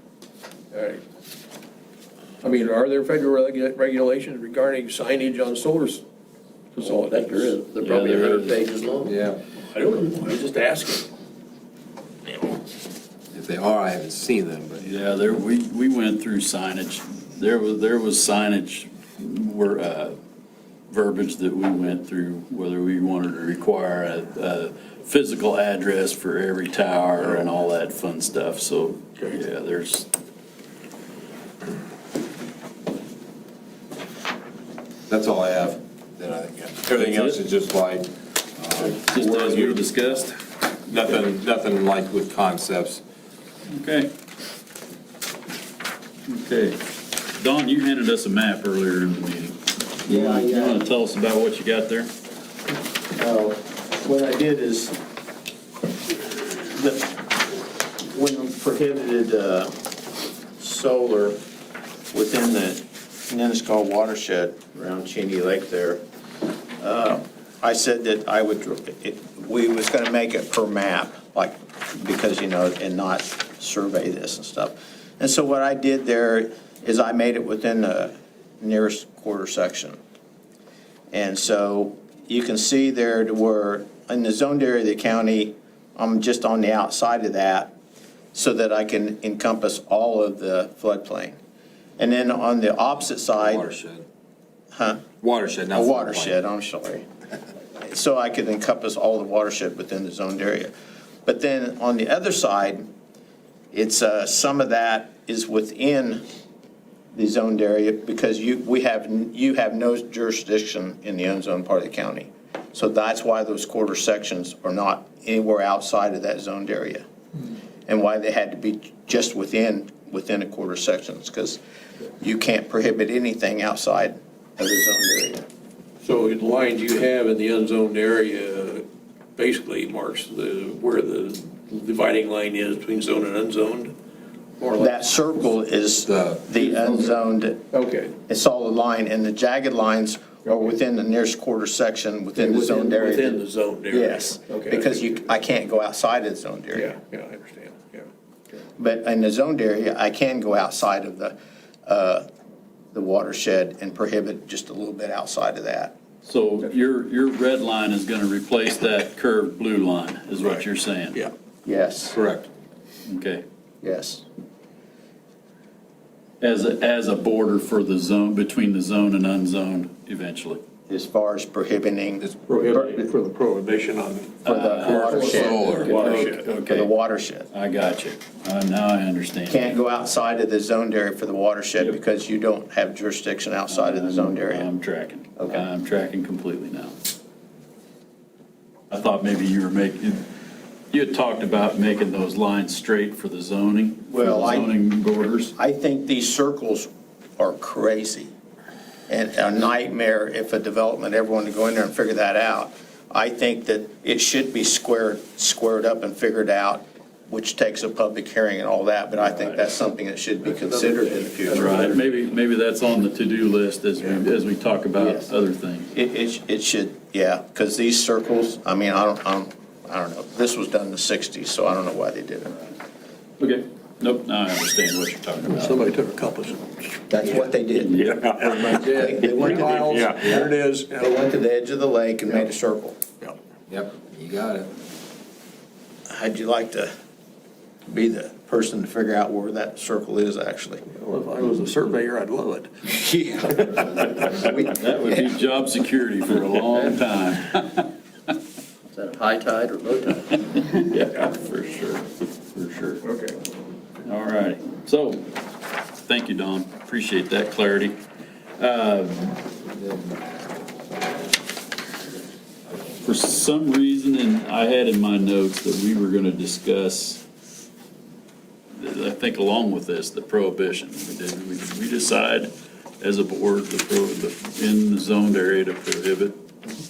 All right. I mean, are there federal regu- regulations regarding signage on solar s- So I think there facilities? is, they're probably a hundred pages long. Yeah, I don't know, I'm just asking. You know, if they are, I haven't seen them, but Yeah, there, we, we went through signage. There was, there was signage, were, uh, verbiage that we went through, whether we wanted to require a, a physical address for every tower and all that fun stuff, so, Okay. yeah, there's, that's all I have. Then I think, everything else is just like, uh, just as we discussed. nothing, nothing like with concepts. Okay. Okay. Don, you handed us a map earlier in the meeting. Yeah, I, You uh, wanna tell us about what you got there? uh, what I did is, the, when prohibited, uh, solar within the Nenasko watershed around Cheney Lake there, uh, I said that I would, it, we was gonna make it per map, like, because, you know, and not survey this and stuff. And so what I did there is I made it within the nearest quarter section. And so you can see there to where, in the zoned area of the county, I'm just on the outside of that so that I can encompass all of the floodplain. And then on the opposite side, Watershed. huh? Watershed, not. A floodplain. watershed, I'm sorry. So I could encompass all the watershed within the zoned area. But then on the other side, it's, uh, some of that is within the zoned area because you, we have, n- you have no jurisdiction in the unzoned part of the county. So that's why those quarter sections are not anywhere outside of that zoned area. And why they had to be just within, within a quarter sections, because you can't prohibit anything outside of the zoned area. So the lines you have in the unzoned area basically marks the, where the dividing line is between zone and unzoned? More or less? That circle is The- the unzoned, Okay. it's all a line, and the jagged lines are within the nearest quarter section, within the zoned Within area. the zoned area? Yes, Okay. because you, I can't go outside of the zoned Yeah, area. yeah, I understand, yeah. Okay. But in the zoned area, I can go outside of the, uh, the watershed and prohibit just a little bit outside of that. So your, your red line is gonna replace that curved blue line, is what you're saying? Yeah. Yes, Correct. Okay. yes, As, a as a border for the zone, between the zone and unzoned eventually. as far as prohibiting It's Prohibited for the prohibition on for Uh, the watershed, Solar. watershed. for the Okay, watershed. I got you. Uh, Now I understand. Can't go outside of the zoned area for the watershed because you don't have jurisdiction outside of the zoned area. I'm tracking. Okay. I'm tracking completely now. I thought maybe you were making, you had talked about making those lines straight for the zoning, for Well, the I- zoning borders. I think these circles are crazy and a nightmare if a development, ever wanted to go in there and figure that out. I think that it should be squared, squared up and figured out, which takes a public hearing and all that, but I think that's something that should be considered in the future. Right, maybe, maybe that's on the to-do list as, we as we talk about Yes. other things. It, it, it should, yeah, because these circles, I mean, I don't, I don't, I don't know. This was done in the 60s, so I don't know why they did it. Okay, nope, now I understand what you're talking about. Somebody took a compass and. That's what they did. Yeah, They went to the- miles, Yeah. there it is. They went to the edge of the lake and made a circle. Yeah. Yep, you got it. How'd you like to be the person to figure out where that circle is actually? Well, if I was a surveyor, I'd love it. That would be job security for a long time. Is that a high tide or low tide? Yeah, for sure, for sure. Okay. All right, so, thank you, Don, appreciate that clarity. Uh, For some reason, and I had in my notes that we were gonna discuss, I think along with this, the prohibition. We did, we did we decide as a board, the pro, the, in the zoned area to prohibit.